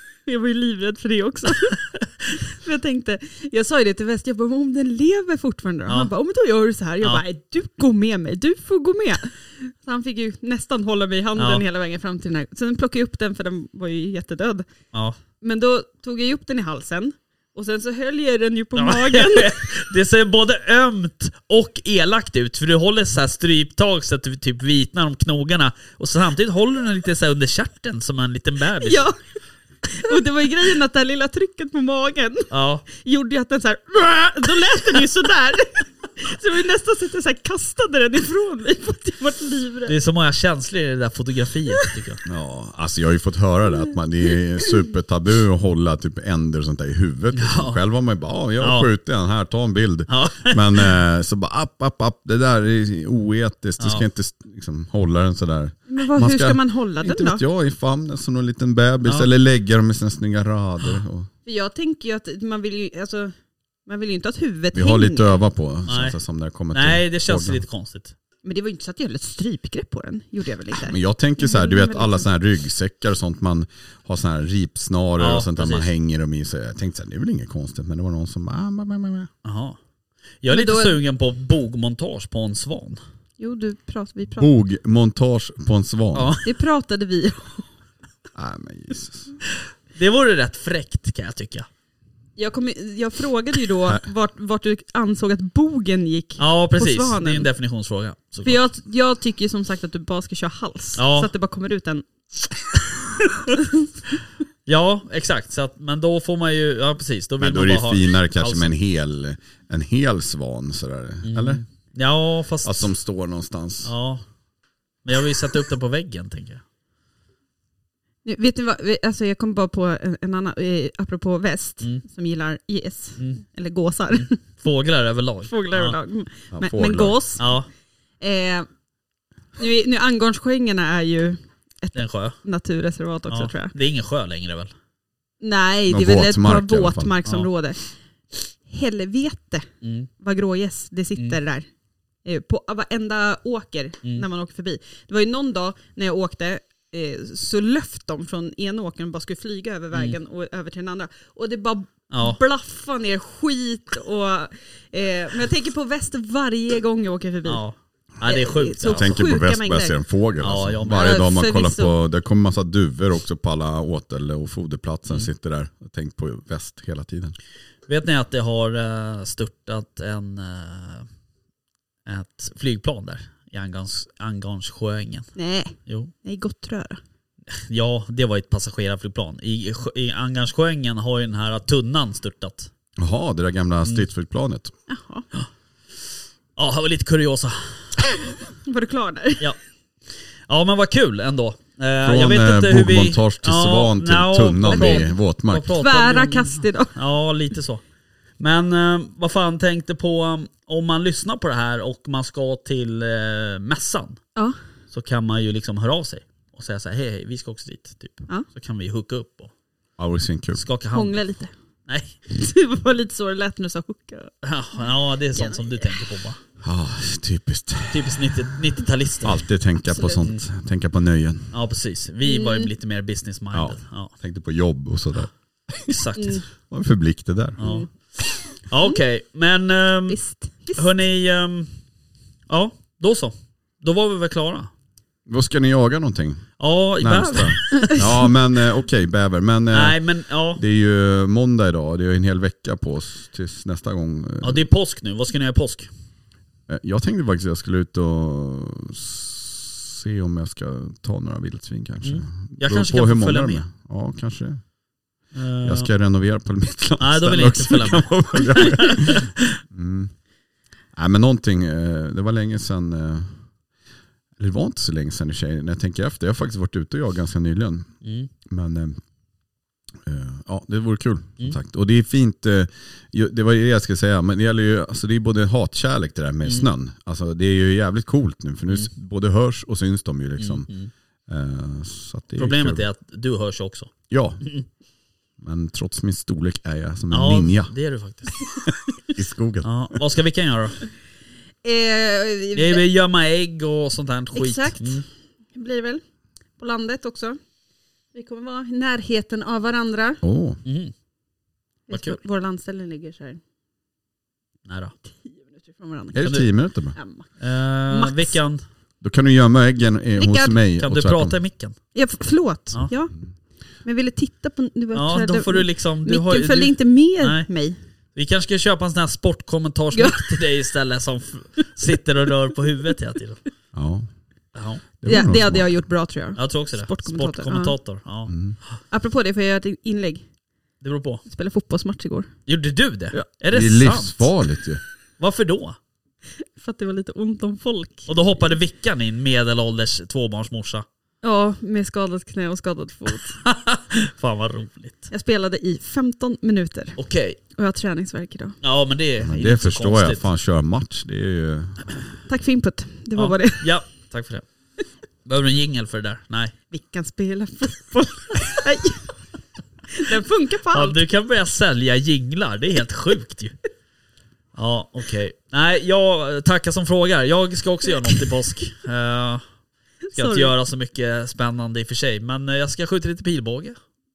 Jag var ju livrädd för det också. för jag tänkte, jag sa ju det till West, jag bara, men om den lever fortfarande då? Ja. Han bara, om då gör du så här. Jag Ja. bara, "Nej, du går med mig, du får gå med. Så han fick ju nästan hålla mig i handen Ja. hela vägen fram till den här. Sen plockade jag upp den för den var ju jättedöd. ja. Men då tog jag ju upp den i halsen och sen så höll jag den ju på Ja. magen. Det ser både ömt och elakt ut, för du håller så här stryptag så att du typ vitnar om knogarna. Och så samtidigt håller du den lite så här under stjärten som en liten bebis. Ja. Och det var ju grejen att det här lilla trycket på magen Ja. gjorde ju att den så här, då lät den ju sådär. Så det var ju nästan så att jag så här kastade den ifrån mig för att jag vart Det livrädd. är så många känslor i det där fotografiet tycker jag. ja, alltså jag har ju fått höra det, att man, det är supertabu att hålla typ änder och sånt där i huvudet. Liksom. Själv har man ju bara, ja, jag har Ja. skjutit den, här, ta en bild. Ja. Men eh, så bara, app, app, app, det där är oetiskt, du ska Ja. inte liksom, hålla den sådär. Men vad, Man hur ska- ska man hålla den Inte då? vet jag, i famnen som någon liten bebis, Ja. eller lägga dem i sina snygga rader. Och, För jag tänker ju att man vill ju, alltså, man vill ju inte att huvudet vi har hänger. lite att öva på, Nej. känns det som när det kommer till Nej, det känns fågeln. lite konstigt. Men det var ju inte så att jag höll ett strypgrepp på den. gjorde jag väl inte. Men jag tänker så här, du Mm, vet men alla liksom- sådana här ryggsäckar och sånt, man har sådana här ripsnaror Ja, och sånt där man precis. hänger dem i. Så jag tänkte så här, det är väl inget konstigt, men det var någon som bara, ah, ma, ma, ma, ma. Jaha. Jag är Men lite då är- sugen på bogmontage på en svan. Jo, du prat, vi prat, Bogmontage på en svan. Ja. det pratade vi om. Nej, men Jesus. Det vore rätt fräckt kan jag tycka. jag, kom, jag frågade ju då vart, vart du ansåg att bogen gick. Ja, precis. svanen. Det är en definitionsfråga. såklart. För jag, jag tycker ju som sagt att du bara ska köra hals. Ja. Så att det bara kommer ut en Ja, exakt. Så att, men då får man ju, ja precis. Då vill Men då är man det bara ju ha finare kanske med halsen. Mm. en hel, en hel svan sådär, eller? Ja, fast... Alltså som står någonstans. Ja. Men jag vill ju sätta upp den på väggen, tänker jag. Nu, vet ni vad, vi- alltså jag kom bara på en, en annan, eh, apropå väst, Mm. som gillar gäss, Mm. eller gåsar, Fåglar överlag. fåglar ja. överlag. Ja, Men, fåglar. men gås. Ja, Eh, nu, är- nu Angårdsskoängarna är ju det är en sjö. naturreservat också ja. tror jag. Det är ingen sjö längre väl? Nej, Någon det är väl ett par våtmark i alla fall. våtmarksområde. Helvete Mm. vad grågäss det sitter Mm. där. ah, Eh, På varenda åker när man åker förbi. Det var ju någon dag när jag åkte eh, så löft de från ena åkern och bara skulle flyga Mm. över vägen och över till den andra. Och det bara Ja. blaffa ner skit och... Eh, men jag tänker på väst varje gång jag åker förbi. Ja. ja, det är sjukt. Så- Alltså. Tänker på Sjuka väst bara mängder. ser en fågel Ja, alltså. jag med. Varje Ja, dag man kollar förvisso. på, det kommer massa duvor också på alla åtel och foderplatsen Mm. sitter där. Jag tänker på väst hela tiden. Vet ni att det har eh, störtat en, eh, ett flygplan där i Angans- Angarnsjöängen? Nej, Jo. nej Gottröra. Ja, det var ett passagerarflygplan. I, sjö- i Angarnsjöängen har ju den här tunnan störtat. Jaha, det där Mm. gamla stridsflygplanet. Jaha, Ja, det var lite kuriosa. var du klar där? Ja. ja, men vad kul ändå. Eh, Från jag vet inte eh, hur vi- bogmontage till Ja, svan till nja, tunnan vad- i våtmark. vad pratar vi Tvära om? kast idag. Ja, lite så. Men eh, vad fan tänkte på um, om man lyssnar på det här och man ska till eh, mässan Ja, så kan man ju liksom höra av sig och säga så här, hej, hej vi ska också dit. Typ. Ja. Så kan vi hooka upp och Ja, det vore svinkul. skaka hand. hångla lite. Nej, Det var lite så det lät när du sa Mm. hooka. ja det är sånt som du tänker på bara. Ja, Ah, typiskt. Typiskt 90 90-talister. Alltid tänka på sånt. Tänka på nöjen. ja, precis. Vi var Mm. ju lite mer business minded. Ja. Tänkte på jobb och sådär. exakt. Mm. Vad för blick det där. Ja. Ja, Okej, men um, Visst. Visst. hörni, ehm, ja, då så. Då var vi väl klara. Vad ska ni jaga någonting? Ja, i Närmsta. världen. Ja men eh, okej, bäver. Men eh, Nej men ja. det är ju måndag idag. Det är ju en hel vecka på oss tills nästa gång. eh, ja, det är påsk nu. Vad ska ni göra i påsk? Eh, Jag tänkte faktiskt att jag skulle ut och s- se om jag ska ta några vildsvin kanske. Mm. Jag Beror kanske på kan hur få många följa de är. med. Ja, kanske. Eh, Jag ska renovera på mitt landställe Nej, då vill jag inte också. följa med. Kan man följa med? mm. Nej, men någonting. eh, Det var länge sedan. eh, Eller det var inte så länge sedan i och för sig, när jag tänker efter. Jag har faktiskt varit ute och jag ganska nyligen. Mm. Men eh, eh, ja, det vore kul. Mm. Som sagt. Och det är fint, eh, ju- det var ju det jag skulle säga, men det gäller ju, alltså det är både hatkärlek det där med Mm. snön. Alltså det är ju jävligt coolt nu för nu Mm. s- både hörs och syns de ju liksom. Mm, mm. Eh, så att det är ju Problemet kul. är att du hörs också. Ja. Mm. Men trots min storlek är jag som en ninja det är du faktiskt. i skogen. Ja, vad ska veckan göra då? Eh, Det är väl gömma ägg och sånt här skit. Exakt. Mm. blir det väl. På landet också. Vi kommer vara i närheten av varandra. Åh, Mm. Vad Vet du var- Vår landställe ligger så här Nära. tio minuter från varandra. Kan är det du- tio minuter bara? Ja, max. Eh, Max. veckan, Då kan du gömma äggen eh, hos Rickard, mig. kan och du tvärtom. prata i micken? Ja, f- förlåt. Ja. Ja. Men jag ville titta på... Du var Ja, då får du liksom... Du Micken har, följde du, inte med Nej. mig. vi kanske ska köpa en sån här sportkommentarsmick till dig istället som f- sitter och rör på huvudet hela tiden. Ja, Ja, det, var Det, nog det så. hade jag gjort bra tror jag. jag tror också det. Sportkommentator. Sportkommentator. Ja. Mm. Apropå det får jag göra ett inlägg. Det beror på. Jag spelade fotbollsmatch igår. Gjorde du det? Ja. Är Det det, är sant? livsfarligt ju. Varför då? För att det var lite ont om folk. Och då hoppade Vickan in, medelålders tvåbarnsmorsa. Ja, med skadat knä och skadad fot. Fan vad roligt. Jag spelade i 15 minuter Okej. och jag har träningsvärk idag. Ja men det är Men inte det så förstår jag. konstigt. Fan, kör match. Det är ju... Tack för input. Det var ja. bara det. Ja, tack för det. Behöver du en jingel för det där? Nej. Vi kan spela fotboll. Nej. Den funkar på Ja, allt. du kan börja sälja jinglar, det är helt sjukt ju. Ja, okej. Nej, jag tackar som frågar. Jag ska också göra något i påsk. Uh, ska inte Sorry. göra så mycket spännande i och för sig, men eh, jag ska skjuta lite pilbåge.